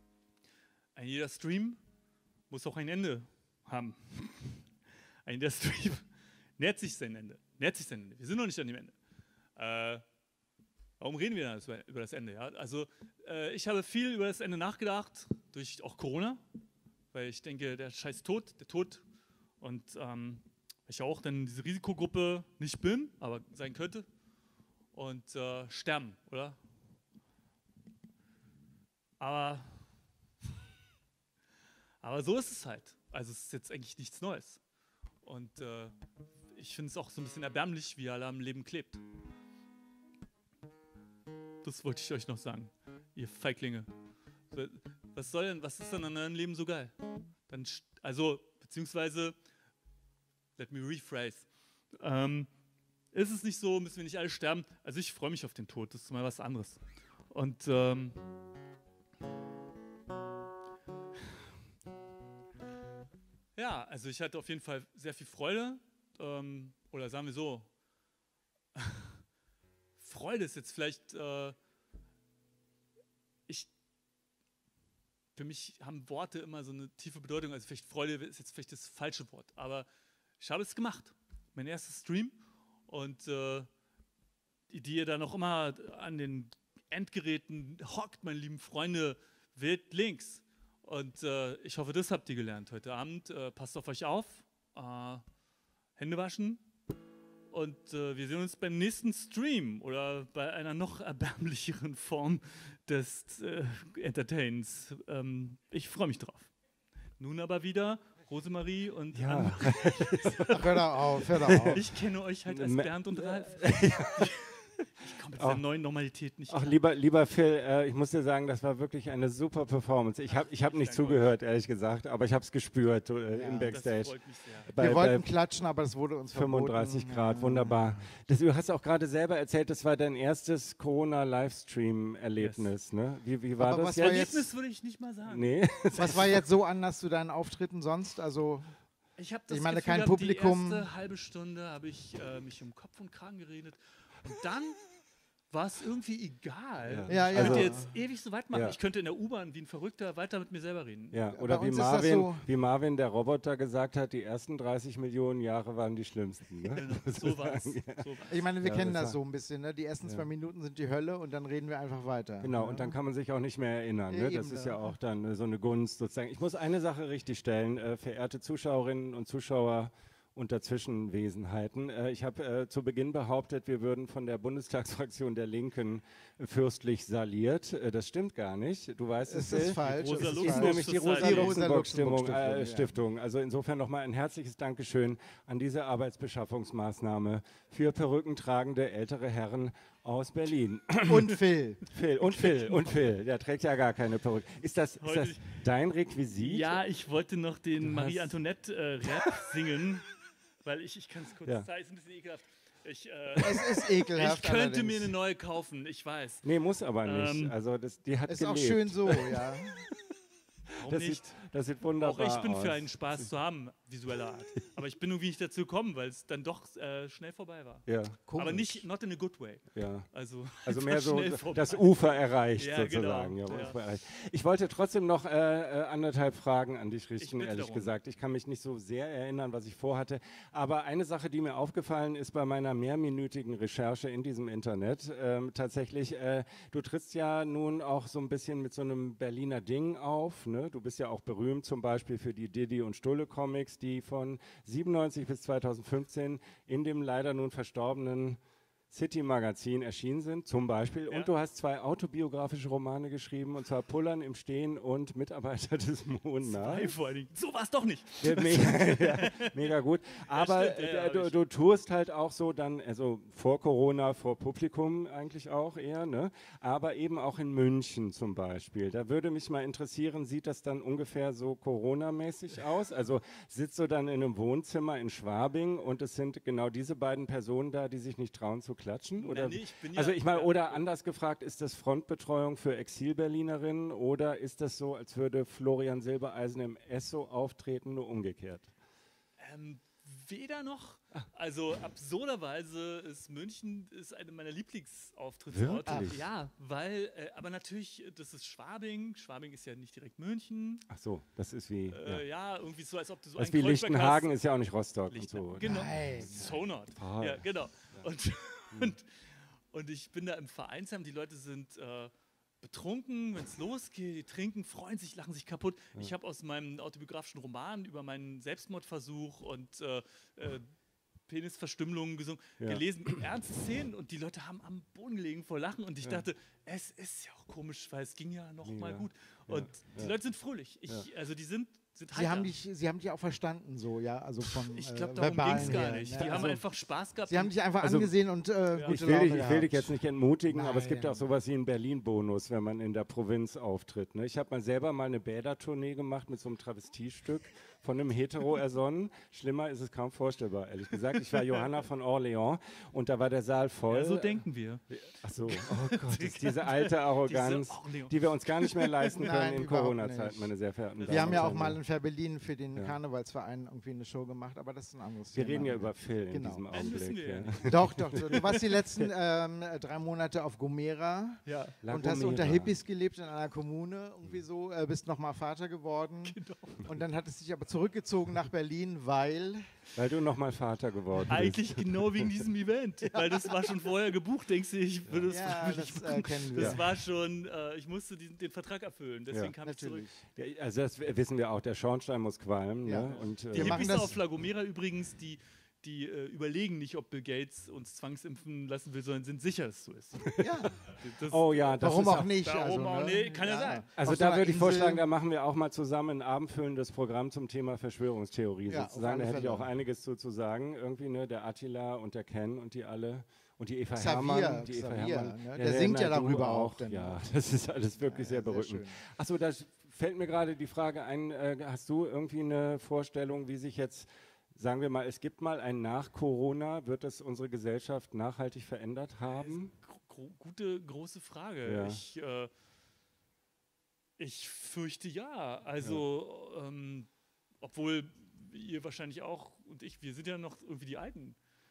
ein jeder Stream muss auch ein Ende haben. Ein jeder Stream nähert sich sein Ende. Nähert sich sein Ende. Wir sind noch nicht an dem Ende. Äh, warum reden wir dann über das Ende? Ja? Also äh, ich habe viel über das Ende nachgedacht, durch auch Corona, weil ich denke, der scheiß Tod, der Tod und ähm, ich auch dann diese Risikogruppe nicht bin, aber sein könnte und äh, sterben, oder? Aber, aber so ist es halt. Also es ist jetzt eigentlich nichts Neues. Und äh, ich finde es auch so ein bisschen erbärmlich, wie er am Leben klebt. Das wollte ich euch noch sagen, ihr Feiglinge. Was soll denn, was ist denn an eurem Leben so geil? Dann, also, beziehungsweise, let me rephrase. Ähm, ist es nicht so, müssen wir nicht alle sterben? Also ich freue mich auf den Tod, das ist mal was anderes. Und ähm, Ja, also ich hatte auf jeden Fall sehr viel Freude. Ähm, oder sagen wir so, Freude ist jetzt vielleicht äh, für mich haben Worte immer so eine tiefe Bedeutung. Also vielleicht Freude ist jetzt vielleicht das falsche Wort, aber ich habe es gemacht. Mein erster Stream und äh, die ihr da noch immer an den Endgeräten hockt, meine lieben Freunde, wählt links. Und äh, ich hoffe, das habt ihr gelernt heute Abend. Äh, passt auf euch auf. Äh, Hände waschen. Und äh, wir sehen uns beim nächsten Stream oder bei einer noch erbärmlicheren Form des äh, Entertains. Ähm, ich freue mich drauf. Nun aber wieder Rosemarie und Ja. Hör doch auf, hör doch auf. Ich kenne euch halt als Bernd und Ralf. Mit Auch- der neuen Normalität nicht Ach, klar. lieber, lieber Phil, äh, ich muss dir sagen, das war wirklich eine super Performance. Ich habe ich hab nicht zugehört, ehrlich gesagt, aber ich habe es gespürt äh, im Das Backstage. Bei, Wir wollten klatschen, aber das wurde uns 35 verboten. Grad, wunderbar. Das, du hast auch gerade selber erzählt, das war dein erstes Corona-Livestream-Erlebnis. Ne? Wie, wie war Aber das was war jetzt- Erlebnis würde ich nicht mal sagen. Nee, Was war jetzt so anders zu deinen Auftritten sonst? Also, Ich habe das Ich meine, Gefühl kein Publikum- Die erste halbe Stunde habe ich äh, mich um Kopf und Kragen geredet. Und dann war es irgendwie egal. Ja, ich ja. könnte Also- jetzt ewig so weit machen. Ja. Ich könnte in der U-Bahn wie ein Verrückter weiter mit mir selber reden. ja, oder wie Marvin, so- wie Marvin, der Roboter, gesagt hat, die ersten 30 Millionen Jahre waren die schlimmsten. Ne? Genau, so war es. So ich meine, wir Ja, kennen das das so ein bisschen. Ne? Die ersten Ja. zwei Minuten sind die Hölle und dann reden wir einfach weiter. Genau, ne? und dann kann man sich auch nicht mehr erinnern. Ja, Ne? Das ist ja. ja auch dann äh, so eine Gunst sozusagen. Ich muss eine Sache richtigstellen, äh, verehrte Zuschauerinnen und Zuschauer und Dazwischenwesenheiten. Äh, ich habe äh, zu Beginn behauptet, wir würden von der Bundestagsfraktion der Linken äh, fürstlich saliert. Äh, das stimmt gar nicht. Du weißt es, Es ist falsch. Rosa es Das ist nämlich die. Rosa Die Rosa Luxemburg Luxemburg äh, Stiftung. Also insofern nochmal ein herzliches Dankeschön an diese Arbeitsbeschaffungsmaßnahme für perückentragende ältere Herren aus Berlin. Und Phil. Phil und Phil und Phil, der trägt ja gar keine Perücke. Ist das, ist das dein Requisit? Ja, ich wollte noch den Marie hast- Antoinette äh, Rap singen, weil ich, ich kann es kurz Ja. zeigen, ist ein bisschen ekelhaft. Ich, äh, Es ist ekelhaft. ich könnte allerdings. mir eine neue kaufen, ich weiß. Nee, muss aber nicht. Ähm, also das, die hat Ist gelebt. auch schön so, ja. Warum Das nicht? sieht, das sieht Auch wunderbar ich bin aus. für einen Spaß zu haben, visueller Art. Aber ich bin irgendwie nicht dazu gekommen, weil es dann doch äh, schnell vorbei war. Ja, Aber nicht, not in a good way. ja. Also, Also mehr so das Ufer erreicht Ja, sozusagen. genau. Ja, Ja. Ufer erreicht. Ich wollte trotzdem noch äh, äh, anderthalb Fragen an dich richten, ehrlich darum. gesagt. Ich kann mich nicht so sehr erinnern, was ich vorhatte. Aber eine Sache, die mir aufgefallen ist bei meiner mehrminütigen Recherche in diesem Internet, ähm, tatsächlich, äh, du trittst ja nun auch so ein bisschen mit so einem Berliner Ding auf. Ne? Du bist ja auch berühmt zum Beispiel für die Didi und Stulle Comics, die von 97 bis 2015 in dem leider nun verstorbenen City Magazin erschienen sind, zum Beispiel. Ja. Und du hast zwei autobiografische Romane geschrieben, und zwar Pullern im Stehen und Mitarbeiter des Monats. Zwei vor allen Dingen. So war es doch nicht. Ja, mega, ja, mega gut. Aber stimmt, äh, du, du tust halt auch so dann, also vor Corona, vor Publikum eigentlich auch eher, ne? aber eben auch in München zum Beispiel. Da würde mich mal interessieren, sieht das dann ungefähr so Corona-mäßig aus? Also sitzt du dann in einem Wohnzimmer in Schwabing und es sind genau diese beiden Personen da, die sich nicht trauen zu klatschen? Oder? nee, ich bin ja- also ich meine, oder anders gefragt, ist das Frontbetreuung für Exil-Berlinerinnen oder ist das so, als würde Florian Silbereisen im Esso auftreten, nur umgekehrt? Ähm, weder noch. Also absurderweise ist München ist eine meiner Lieblingsauftrittsorte. Wirklich? Ja, weil, äh, aber natürlich, das ist Schwabing. Schwabing ist ja nicht direkt München. Ach so, das ist wie, Äh, ja. ja. irgendwie so, als ob du so das ein ist wie Kreuzberg Lichtenhagen, hast. ist ja auch nicht Rostock Lichten- und so. Genau. Nein. So not. Ah. Ja, genau. Und, und, und ich bin da im Vereinsheim, die Leute sind äh, betrunken, wenn es losgeht, die trinken, freuen sich, lachen sich kaputt. Ich habe aus meinem autobiografischen Roman über meinen Selbstmordversuch und äh, äh, Penisverstümmelungen gesungen, Ja. gelesen, ernste Szenen und die Leute haben am Boden gelegen vor Lachen und ich dachte, es ist ja auch komisch, weil es ging ja noch mal Mega. gut. Und die ja. Leute sind fröhlich. Ich, Also die sind, sind Sie haben, dich, sie haben dich auch verstanden, so, ja, also von ich äh, glaube, darum ging es gar nicht. ne? Die haben also, einfach Spaß gehabt. Sie haben dich einfach Also, angesehen und äh, gute Ich will, Laune dich, ich will dich jetzt nicht entmutigen, aber es gibt ja auch Nein. sowas wie einen Berlin-Bonus, wenn man in der Provinz auftritt. Ne? Ich habe mal selber mal eine Bädertournee gemacht mit so einem Travestiestück von einem Hetero ersonnen. Schlimmer ist es kaum vorstellbar, ehrlich gesagt. Ich war Johanna von Orléans und da war der Saal voll. Ja, so denken wir. Ach so, oh Gott, ist diese alte Arroganz, Diese die wir uns gar nicht mehr leisten können Nein, in überhaupt Corona-Zeit, nicht. meine sehr verehrten Damen Wir haben ja auch mal in Fair-Berlin für den Ja. Karnevalsverein irgendwie eine Show gemacht, aber das ist ein anderes Wir Thema. reden ja über Phil in Genau. diesem Nein, müssen Augenblick. wir ja. Doch, doch. Du warst die letzten ähm, drei Monate auf Gomera Ja. Und hast unter. Hippies gelebt in einer Kommune, irgendwie so, äh, bist nochmal Vater geworden. Genau. Und dann hattest du dich aber zurückgezogen nach Berlin, weil. Weil du nochmal Vater geworden bist. Eigentlich genau wegen diesem Event. Weil das war schon vorher gebucht, denkst du, ich würde es Ja, freiwillig das, äh. Das war schon, äh, ich musste diesen, den Vertrag erfüllen, deswegen Ja. kam ich zurück. Natürlich. Ja, also das wissen wir auch, der Schornstein muss qualmen. Ja. Ne? Und, äh, Die Wir machen das- auf La Gomera übrigens, die, die äh, überlegen nicht, ob Bill Gates uns zwangsimpfen lassen will, sondern sind sicher, dass es so ist. Ja, Das, oh ja, das warum ist auch nicht? Warum also, auch ne? nicht? Kann ja sein. Also da würde ich vorschlagen, da machen wir auch mal zusammen ein abendfüllendes Programm zum Thema Verschwörungstheorie Ja, sozusagen. Da hätte ich auch einiges zu, zu sagen. Irgendwie, ne, der Attila und der Ken und die alle. Und die Eva Xavier, Herrmann. Die Eva Xavier, Herrmann. ne? Der singt ja darüber auch dann. Ja, das ist alles wirklich Ja, sehr ja, berückend. Achso, da fällt mir gerade die Frage ein, äh, hast du irgendwie eine Vorstellung, wie sich jetzt, sagen wir mal, es gibt mal ein Nach-Corona, wird das unsere Gesellschaft nachhaltig verändert haben? Gro gute, große Frage. Ja. Ich, äh, ich fürchte ja. Also, Ähm, obwohl ihr wahrscheinlich auch und ich, wir sind ja noch irgendwie die Alten.